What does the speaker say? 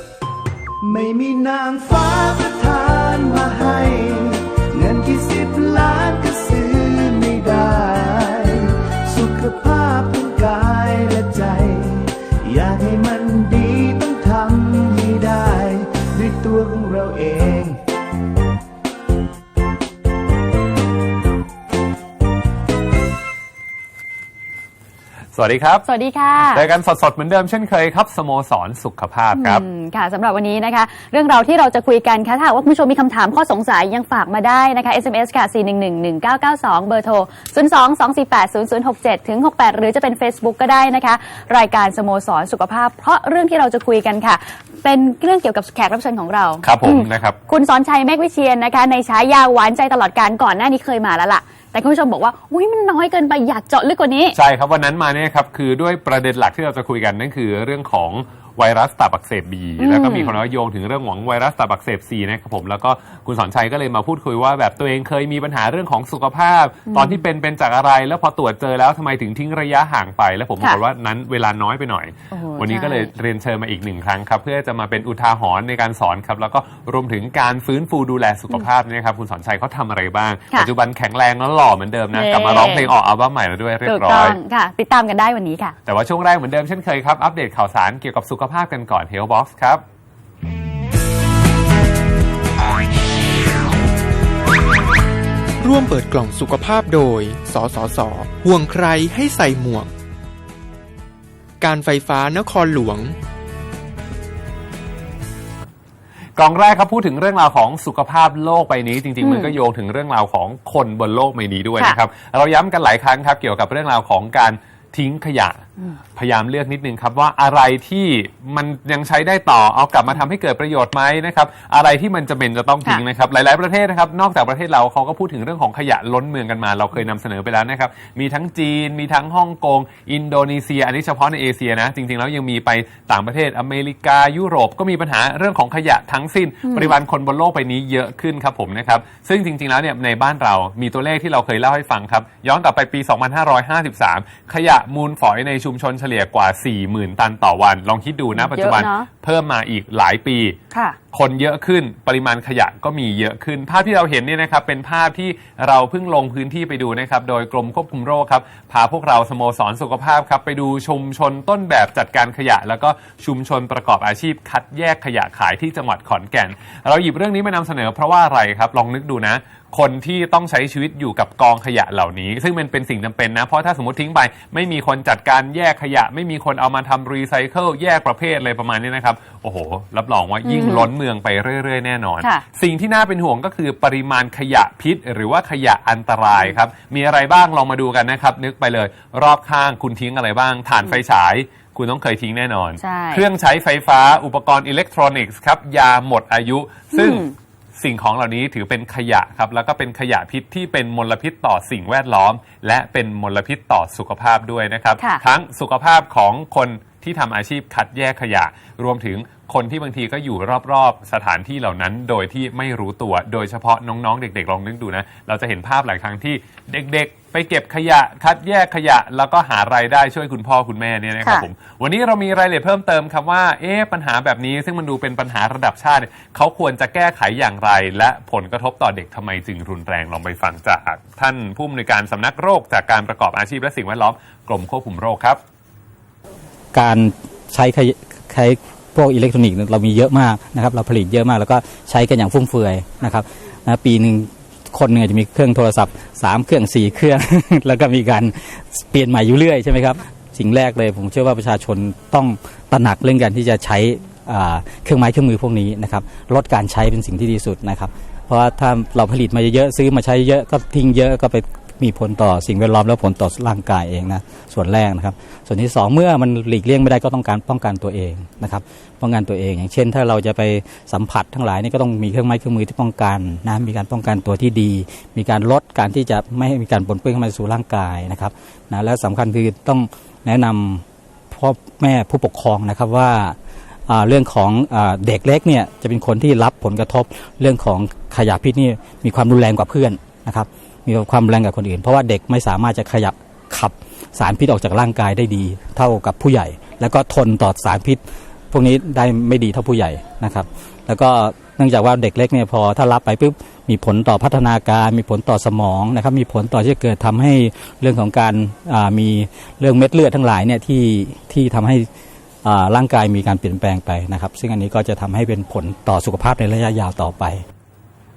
ไม่มีนางฟ้าประทานมาให้ วัสดีครับ สวัสดีค่ะเจอกันสดๆ เหมือนเดิมเช่นเคยครับ สโมสรสุขภาพครับอืมค่ะสำหรับวันนี้นะคะ เรื่องราวที่เราจะคุยกันค่ะถ้าหากว่าคุณผู้ชมมีคำถามข้อสงสัยยังฝากมาได้นะคะ SMS ค่ะ 4111992 เบอร์โทร 022480067ถึง68 หรือจะเป็น Facebook ก็ได้นะคะ รายการสโมสรสุขภาพ เพราะเรื่องที่เราจะคุยกันค่ะ เป็นเรื่องเกี่ยวกับแขกรับเชิญของเราครับผมอืนะครับคุณสอนชัยเมฆวิเชียนนะคะ ในฉายาหวานใจตลอดการก่อนหน้านี้เคยมาแล้วล่ะ แต่คุณผู้ชมบอกว่าอุ้ยมันน้อยเกินไปอยากเจาะลึกกว่านี้ ใช่ครับวันนั้นมาเนี่ยครับคือด้วยประเด็นหลักที่เราจะคุยกันนั่นคือเรื่องของ ไวรัสตับอักเสบบีแล้วก็มีคนเอาโยงถึงเรื่องของไวรัสตับอักเสบซีนะครับผมแล้วก็คุณสอนชัยก็เลยมาพูดคุยว่า แบบตัวเองเคยมีปัญหาเรื่องของสุขภาพ ตอนที่เป็นเป็นจากอะไร แล้วพอตรวจเจอแล้วทำไมถึงทิ้งระยะห่างไป แล้วผมบอกฏว่านั้นเวลาน้อยไปหน่อยโอ้โหวันนี้ใช่ก็เลยเรียนเชิญมาอีกหนึ่งครั้งครับ เพื่อจะมาเป็นอุทาหรณ์ในการสอนครับ แล้วก็รวมถึงการฟื้นฟูดูแลสุขภาพเนี่ยครับคุณสอนชัยเขาทำอะไรบ้างค่ะปัจจุบันแข็งแรงแล้วหล่อเหมือนเดิมนะเย้กลับมาร้องเพลงออกอัลบั้มใหม่แล้วด้วยเรียถูบกร้ต้ออยงค่ะติดตามกันได้วันนี้ค่ะ แต่ว่าช่วงแรกเหมือนเดิมเช่นเคยครับอัปเดตข่าวสารเกี่ยวกับสุขภาพกันก่อน Health Box ครับร่วมเปิดกล่องสุขภาพโดย สสส ห่วงใครให้ใส่หมวก การไฟฟ้านครหลวง กล่องแรกครับพูดถึงเรื่องราวของสุขภาพโลกใบนี้ จริง ๆ มันก็โยงถึงเรื่องราวของคนบนโลกใบนี้ด้วยค่ะนะครับ เราย้ำกันหลายครั้งครับ เกี่ยวกับเรื่องราวของการ ทิ้งขยะ พยายามเลือกนิดนึงครับว่าอะไรที่มันยังใช้ได้ต่อเอากลับมาทำให้เกิดประโยชน์ไหมนะครับ อะไรที่มันจะเป็นจะต้องทิ้งค่ะนะครับ หลาย ๆประเทศนะครับ นอกจากประเทศเราเขาก็พูดถึงเรื่องของขยะล้นเมืองกันมา เราเคยนำเสนอไปแล้วนะครับ มีทั้งจีน มีทั้งฮ่องกง อินโดนีเซีย อันนี้เฉพาะในเอเชียนะ จริง ๆ แล้วยังมีไปต่างประเทศอเมริกายุโรปก็มีปัญหาเรื่องของขยะทั้งสิ้น ปริมาณคนบนโลกใบนี้เยอะขึ้นครับผมนะครับซึ่งจริง ๆ แล้วเนี่ยในบ้านเรามีตัวเลขที่เราเคยเล่าให้ฟังครับย้อนกลับไปปี 2553 ขยะมูลฝอยในชุมชนเฉลี่ยกว่า 40,000 ตันต่อวัน ลองคิดดูนะปัจจุบันเยอะเนอะเพิ่มมาอีกหลายปี ค่ะ คนเยอะขึ้นปริมาณขยะก็มีเยอะขึ้น ภาพที่เราเห็นเนี่ยนะครับเป็นภาพที่เราเพิ่งลงพื้นที่ไปดูนะครับโดยกรมควบคุมโรคครับพาพวกเราสโมสรสุขภาพครับไปดูชุมชนต้นแบบจัดการขยะ แล้วก็ชุมชนประกอบอาชีพ คัดแยกขยะขายที่จังหวัดขอนแก่น เราหยิบเรื่องนี้มานำเสนอเพราะว่าอะไรครับลองนึกดูนะ คนที่ต้องใช้ชีวิตอยู่กับกองขยะเหล่านี้ ซึ่งมันเป็นสิ่งจำเป็นนะ เพราะถ้าสมมติทิ้งไป ไม่มีคนจัดการแยกขยะ ไม่มีคนเอามาทำรีไซเคิลแยกประเภทอะไรประมาณนี้นะครับ โอ้โห รับรองว่ายิ่งล้นเมืองไปเรื่อย ๆ แน่นอนค่ะสิ่งที่น่าเป็นห่วงก็คือปริมาณขยะพิษ หรือว่าขยะอันตรายครับ มีอะไรบ้างลองมาดูกันนะครับ นึกไปเลย รอบข้างคุณทิ้งอะไรบ้างถ่านไฟฉายคุณต้องเคยทิ้งแน่นอนใช่เครื่องใช้ไฟฟ้าอุปกรณ์อิเล็กทรอนิกส์ครับยาหมดอายุ ซึ่งอืม สิ่งของเหล่านี้ถือเป็นขยะครับ แล้วก็เป็นขยะพิษที่เป็นมลพิษต่อสิ่งแวดล้อม และเป็นมลพิษต่อสุขภาพด้วยนะครับค่ะทั้งสุขภาพของคน ที่ทำอาชีพคัดแยกขยะ รวมถึงคนที่บางทีก็อยู่รอบๆ สถานที่เหล่านั้น โดยที่ไม่รู้ตัว โดยเฉพาะน้องๆ เด็ก ๆ ลองนึกดูนะ เราจะเห็นภาพหลายครั้งที่เด็ก ๆ ไปเก็บขยะ คัดแยกขยะ แล้วก็หารายได้ช่วยคุณพ่อคุณแม่เนี่ยนะครับค่ะผม วันนี้เรามีรายละเอียดเพิ่มเติมครับว่า เอ๊ะปัญหาแบบนี้ ซึ่งมันดูเป็นปัญหาระดับชาติเนี่ยเขาควรจะแก้ไขอย่างไร และผลกระทบต่อเด็กทำไมจึงรุนแรง ลองไปฟังจาก ท่านผู้อำนวยการสำนักโรคจากการประกอบอาชีพและสิ่งแวดล้อมกรมควบคุมโรคครับ การใช้ใช้พวกอิเล็กทรอนิกส์เรามีเยอะมากนะครับ เราผลิตเยอะมากแล้วก็ใช้กันอย่างฟุ่มเฟือยนะครับนะปีหนึ่งคนหนึ่งจะมีเครื่องโทรศัพท์ 3 เครื่อง 4 เครื่อง แล้วก็มีการเปลี่ยนใหม่อยู่เรื่อยใช่ไหมครับสิ่งแรกเลยผมเชื่อว่าประชาชนต้องตระหนักเรื่องการที่จะใช้เครื่องไม้เครื่องมือพวกนี้นะครับลดการใช้เป็นสิ่งที่ดีสุดนะครับ เพราะว่าถ้าเราผลิตมาเยอะๆซื้อมาใช้เยอะก็ทิ้งเยอะก็ไป มีผลต่อสิ่งแวดล้อมและผลต่อร่างกายเองนะส่วนแรกนะครับ ส่วนที่สองเมื่อมันหลีกเลี่ยงไม่ได้ก็ต้องการป้องกันตัวเองนะครับ ป้องกันตัวเอง อย่างเช่น ถ้าเราจะไปสัมผัสทั้งหลายนี่ก็ต้องมีเครื่องไม้เครื่องมือที่ป้องกันนะมีการป้องกันตัวที่ดี มีการลดการที่จะไม่ให้มีการปนเปื้อนเข้ามาสู่ร่างกายนะครับนะและสำคัญคือต้องแนะนำพ่อแม่ผู้ปกครองนะครับว่าเรื่องของอเด็กเล็กเนี่ยจะเป็นคนที่รับผลกระทบเรื่องของขยะพิษนี่มีความรุนแรงกว่าเพื่อนนะครับ มีความแรงกับคนอื่น เพราะว่าเด็กไม่สามารถจะขยับขับสารพิษออกจากร่างกายได้ดี เท่ากับผู้ใหญ่ แล้วก็ทนต่อสารพิษ พวกนี้ได้ไม่ดีเท่าผู้ใหญ่นะครับ แล้วก็เนื่องจากว่าเด็กเล็กเนี่ยพอถ้ารับไปปุ๊บมีผลต่อพัฒนาการ มีผลต่อสมองนะครับ มีผลต่อที่เกิดทำให้เรื่องของการมีเรื่องเม็ดเลือดทั้งหลายเนี่ยที่ที่ทำให้ร่างกายมีการเปลี่ยนแปลงไปนะครับ ซึ่งอันนี้ก็จะทำให้เป็นผลต่อสุขภาพในระยะยาวต่อไป